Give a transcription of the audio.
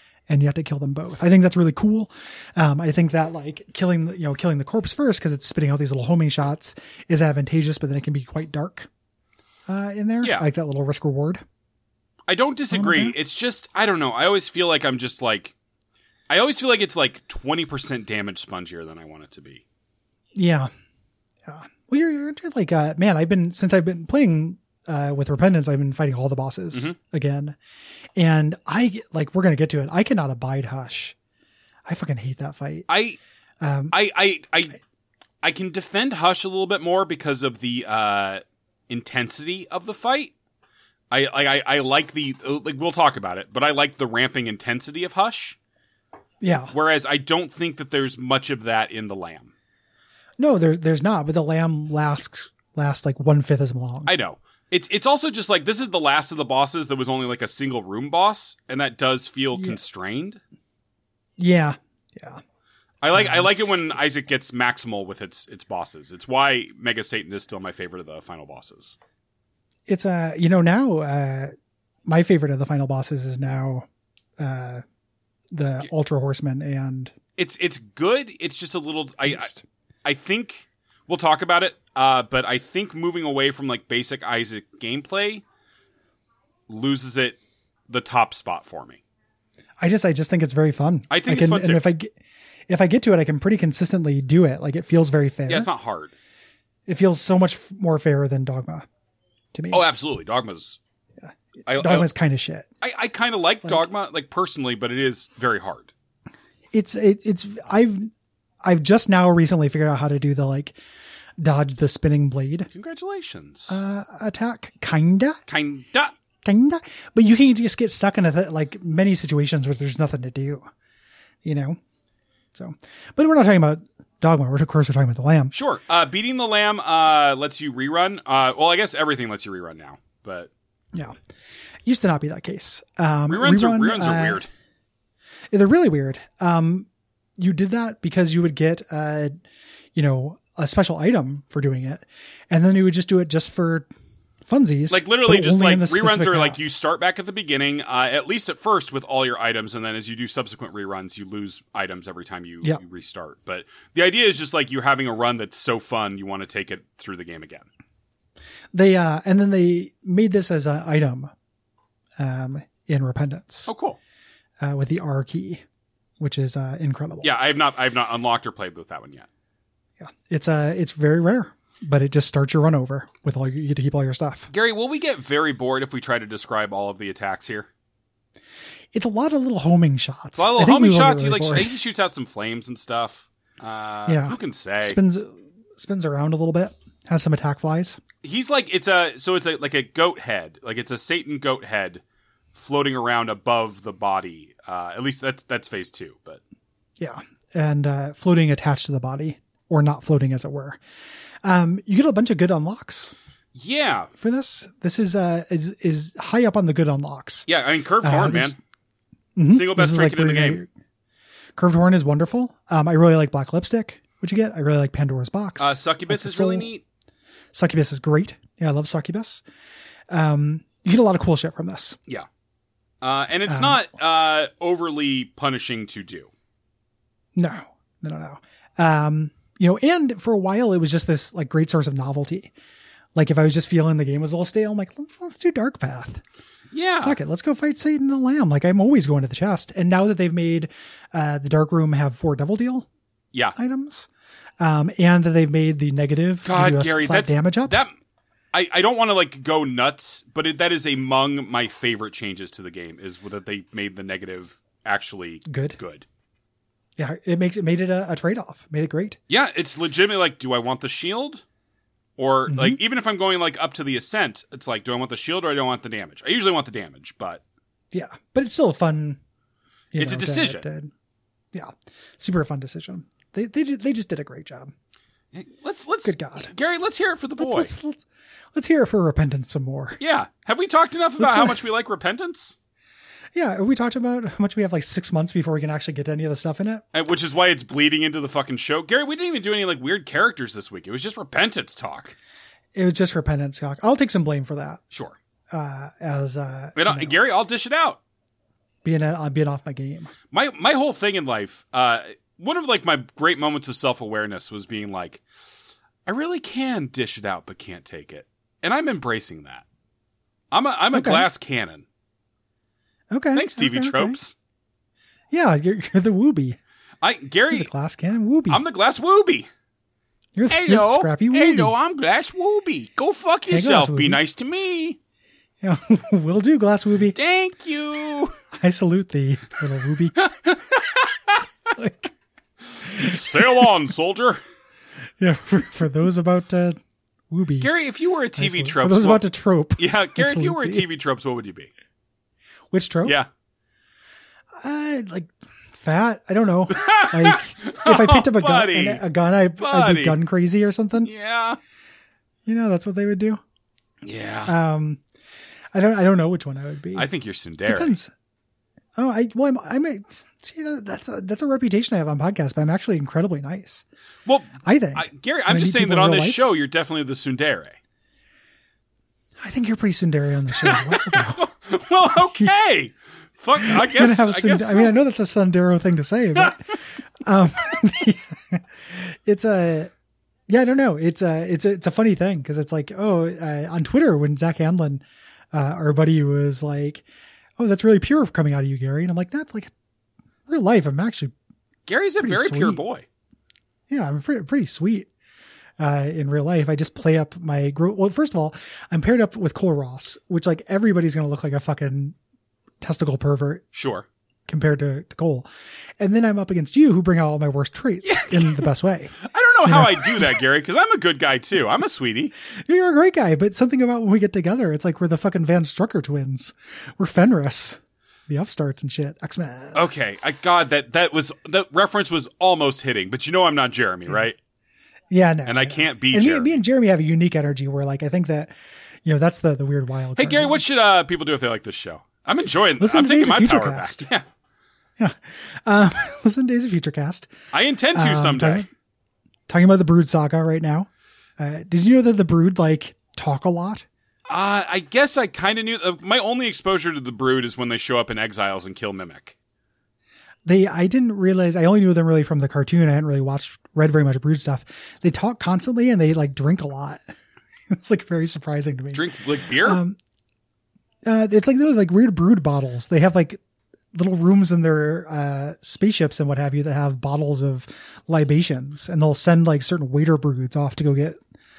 and you have to kill them both. I think that's really cool. Um, I think that like killing, the- you know, killing the corpse first because it's spitting out these little homing shots is advantageous, but then it can be quite dark uh, in there. Yeah. I like that little risk reward. I don't disagree. It's just I don't know. I always feel like I'm just like I always feel like it's like 20% damage spongier than I want it to be. Yeah. Yeah. Well, you're, you're into, like, uh, man, I've been, since I've been playing, uh, with Repentance, I've been fighting all the bosses Mm-hmm. again. And I, like, we're going to get to it. I cannot abide Hush. I fucking hate that fight. I Um, I I I I can defend Hush a little bit more because of the uh intensity of the fight. I I I, I like the like we'll talk about it, but I like the ramping intensity of Hush. yeah. Whereas I don't think that there's much of that in the Lamb. No, there, there's not, but the lamb lasts, lasts like one fifth as long. I know. It's it's also just like this is the last of the bosses that was only like a single room boss, and that does feel Yeah. constrained. yeah. Yeah. I like I like it when Isaac gets maximal with its its bosses. It's why Mega Satan is still my favorite of the final bosses. It's, uh, you know, now, uh, my favorite of the final bosses is now, uh, the Ultra Horseman and It's it's good. It's just a little. I I, I think we'll talk about it. Uh, but I think moving away from like basic Isaac gameplay loses it the top spot for me. I just I just think it's very fun. I think can, it's fun, and too. if I get, if I get to it, I can pretty consistently do it. Like it feels very fair. Yeah, it's not hard. it feels so much f- more fair than Dogma to me. Oh, absolutely. Dogma's. I, I, Dogma's kind of shit. I, I kind of like Dogma, like personally, but it is very hard. It's it, it's I've I've just now recently figured out how to do the like dodge the spinning blade Congratulations. uh, attack. Kinda, Kinda. kinda, but you can just get stuck in a th- like many situations where there's nothing to do. You know, so but we're not talking about Dogma. We're of course we're talking about the Lamb. Sure. Uh, Beating the Lamb uh, lets you rerun. Uh, well, I guess everything lets you rerun now, but Yeah. Used to not be that case. Um, reruns, are, rerun, reruns are uh, weird. They're really weird. Um, you did that because you would get, uh, you know, a special item for doing it, and then you would just do it just for funsies. Like literally, but just only like in the reruns specific are like path. you start back at the beginning, uh, at least at first with all your items, and then as you do subsequent reruns, you lose items every time you, Yeah. you restart. But the idea is just like you're having a run that's so fun, you want to take it through the game again. They uh, and then they made this as an item, um, in Repentance Oh, cool. uh, with the R key, which is uh, incredible. Yeah, I have not, I have not unlocked or played with that one yet. yeah. It's uh, it's very rare, but it just starts your run over with all your, you get to keep all your stuff. Gary, will we get very bored if we try to describe all of the attacks here? It's a lot of little homing shots. A lot of I little think we homing will get shots. He really like sh- bored. he shoots out some flames and stuff. Uh, Yeah. who can say? spins spins around a little bit has some attack flies He's like it's a so it's a like a goat head, like it's a Satan goat head floating around above the body. Uh, at least that's that's phase two. But yeah and uh, floating attached to the body or not floating as it were um, you get a bunch of good unlocks yeah, for this this is uh is, is high up on the good unlocks yeah. I mean, curved Uh, horn, this- man. Mhm. Single best This is trinket in the where game. you- curved horn is wonderful um, i really like black lipstick which you get i really like pandora's box Uh, succubus Like the is really soul. neat. succubus is great yeah i love succubus um, you get a lot of cool shit from this Yeah, uh, and it's Um, not uh, overly punishing to do. No, no, no, no. Um, you know, and for a while it was just this like great source of novelty. Like if I was just feeling the game was a little stale, I'm like, let's, let's do Dark Path. Yeah, Fuck it, let's go fight Satan and the Lamb. Like I'm always going to the chest. And now that they've made uh, the Dark Room have four Devil Deal yeah. items, um, and that they've made the negative give God, us Gary, flat that's damage up. That I, I don't want to like go nuts, but it, that is among my favorite changes to the game is that they made the negative actually Good. Good. yeah, it makes it made it a, a trade off. Made it great. Yeah, it's legitimately like, do I want the shield? Or Mm-hmm. like, even if I'm going like up to the ascent, it's like, do I want the shield or I don't want the damage? I usually want the damage, but Yeah, but it's still a fun. you It's a to- decision. to- yeah, super fun decision. They they ju- they just did a great job. Let's let's Good God. Gary. Let's hear it for the boy. Let's, let's let's hear it for repentance some more. yeah. Have we talked enough about Let's- how much we like repentance? Yeah, we talked about how much we have like six months before we can actually get to any of the stuff in it. And- Uh, Which is why it's bleeding into the fucking show. Gary, we didn't even do any like weird characters this week. It was just repentance talk. It was just repentance, Scott. I'll take some blame for that. Sure. Uh, as uh, And, I- you know, Gary, I'll dish it out. being a, uh, being off my game. my my whole thing in life uh one of like my great moments of self-awareness was being like i really can dish it out but can't take it and i'm embracing that i'm a i'm a Okay. glass cannon Okay. thanks stevie okay, okay. tropes Yeah, you're, you're the wooby. i You're the gary glass cannon wooby. i'm the glass wooby you're, the, hey you're the yo scrappy hey wooby. yo i'm glass wooby go fuck Glass yourself be Wooby. nice to me Yeah, will do, glass wooby. thank you I salute thee, little wooby. like, sail on soldier yeah, for, for those about uh, wooby. gary if you were a I tv salute- tropes For those what- about to trope. yeah gary if you were a salute thee. tv tropes what would you be Which trope? yeah Uh, like fat. I don't know. Like if I picked up a gun, Buddy. and a gun, I, I'd Buddy. be gun crazy or something. yeah You know, that's what they would do. yeah Um, I don't. I don't know which one I would be. I think you're Sundari. Depends. Oh, I well, I'm, I'm a, see that- that's a that's a reputation I have on podcasts, but I'm actually incredibly nice. Well, I think. I, I, Gary, I I'm just need saying people that in on real this life. show, you're definitely the Sundere. think you're pretty Sundari on the show. What the- well, okay. Fuck, I I'm gonna guess. have a I Sund- guess. I mean, I know that's a Sundaro thing to say, but um, it's a yeah. I don't know. It's a it's a, it's a funny thing because it's like oh, uh, on Twitter when Zach Hanlon, uh, our buddy, was like, oh, that's really pure coming out of you, Gary, and I'm like, that's like real life. I'm actually Gary's a pretty very pure sweet. boy. yeah, I'm pretty, pretty sweet uh, in real life. I just play up my gro Well, first of all, I'm paired up with Cole Ross, which like everybody's gonna look like a fucking testicle pervert Sure. compared to, to Cole. And then I'm up against you, who bring out all my worst traits in the best way. I don't know how I do that, Gary, because I'm a good guy too. I'm a sweetie. You're a great guy, but something about when we get together, it's like we're the fucking Van Strucker twins. We're Fenris, the upstarts and shit. X Men. Okay. I God, that that was that reference was almost hitting, but you know I'm not Jeremy, right? yeah, no. And I can't be And me, Jeremy. me and Jeremy have a unique energy where like I think that you know that's the the weird wild. hey, card Gary, one. what should uh, people do if they like this show? I'm enjoying. Listen I'm to taking Days of my Future power Cast. back. Yeah, Um, listen to Days of Future Cast. I intend to Um, someday. Talking, talking about the Brood saga right now. Uh, did you know that the Brood like talk a lot? Uh, I guess I kind of knew. Uh, my only exposure to the Brood is when they show up in Exiles and kill Mimic. They, I didn't realize. I only knew them really from the cartoon. I hadn't really watched, read very much Brood stuff. They talk constantly and they like drink a lot. it's like very surprising to me. Drink like beer. Um, uh, it's like those like weird Brood bottles. They have like little rooms in their uh, spaceships and what have you that have bottles of libations, and they'll send like certain waiter broods off to go get